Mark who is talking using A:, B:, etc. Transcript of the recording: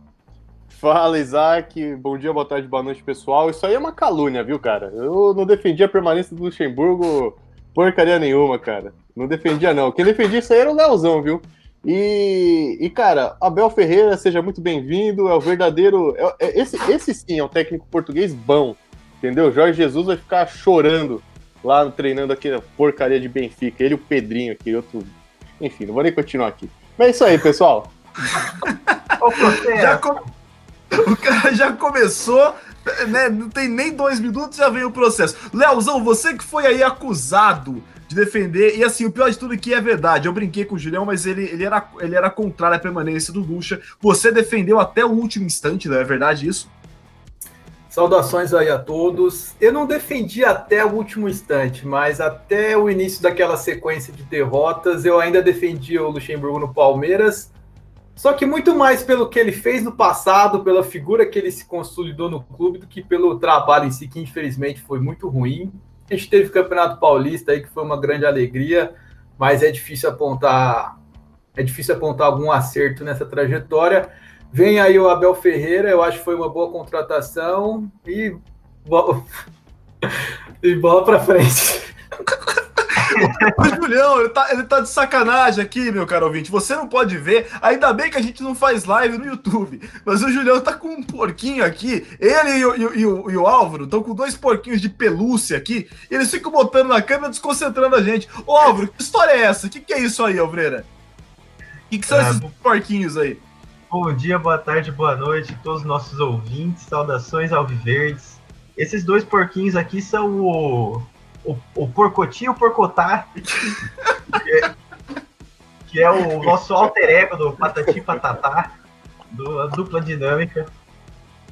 A: Fala, Isaac. Bom dia, boa tarde, boa noite, pessoal. Isso aí é uma calúnia, viu, cara? Eu não defendia a permanência do Luxemburgo porcaria nenhuma, cara. Não defendia, não. Quem defendia isso aí era o Leozão, viu? E, e, cara, Abel Ferreira, seja muito bem-vindo. É o verdadeiro. É, é, esse, esse sim é um técnico português bom, entendeu? Jorge Jesus vai ficar chorando lá treinando aqui na porcaria de Benfica. Ele e o Pedrinho aqui, outro. Enfim, não vou nem continuar aqui. Mas é isso aí, pessoal.
B: já com... O cara já começou, né? Não tem nem dois minutos, já veio o processo. Leozão, você que foi aí acusado de defender, e assim, o pior de tudo é que é verdade. Eu brinquei com o Julião, mas ele, ele, era, ele era contrário à permanência do Lucha. Você defendeu até o último instante, não é verdade isso?
C: Saudações aí a todos. Eu não defendi até o último instante, mas até o início daquela sequência de derrotas, eu ainda defendia o Luxemburgo no Palmeiras. Só que muito mais pelo que ele fez no passado, pela figura que ele se consolidou no clube, do que pelo trabalho em si, que infelizmente foi muito ruim. A gente teve o Campeonato Paulista aí, que foi uma grande alegria, mas é difícil apontar. É difícil apontar algum acerto nessa trajetória. Vem aí o Abel Ferreira, eu acho que foi uma boa contratação e bola, e bola para frente.
B: o Julião, ele tá, ele tá de sacanagem aqui, meu caro ouvinte. Você não pode ver. Ainda bem que a gente não faz live no YouTube. Mas o Julião tá com um porquinho aqui. Ele e o, e o, e o Álvaro estão com dois porquinhos de pelúcia aqui. E eles ficam botando na câmera, desconcentrando a gente. Ô, Álvaro, que história é essa? O que, que é isso aí, Alvreira? O que, que são é, esses porquinhos aí?
D: Bom dia, boa tarde, boa noite a todos os nossos ouvintes, saudações alviverdes. Esses dois porquinhos aqui são o, o, o porcotinho e o porcotá, que, é, que é o nosso alter ego do Patati Patatá, do, dupla dinâmica.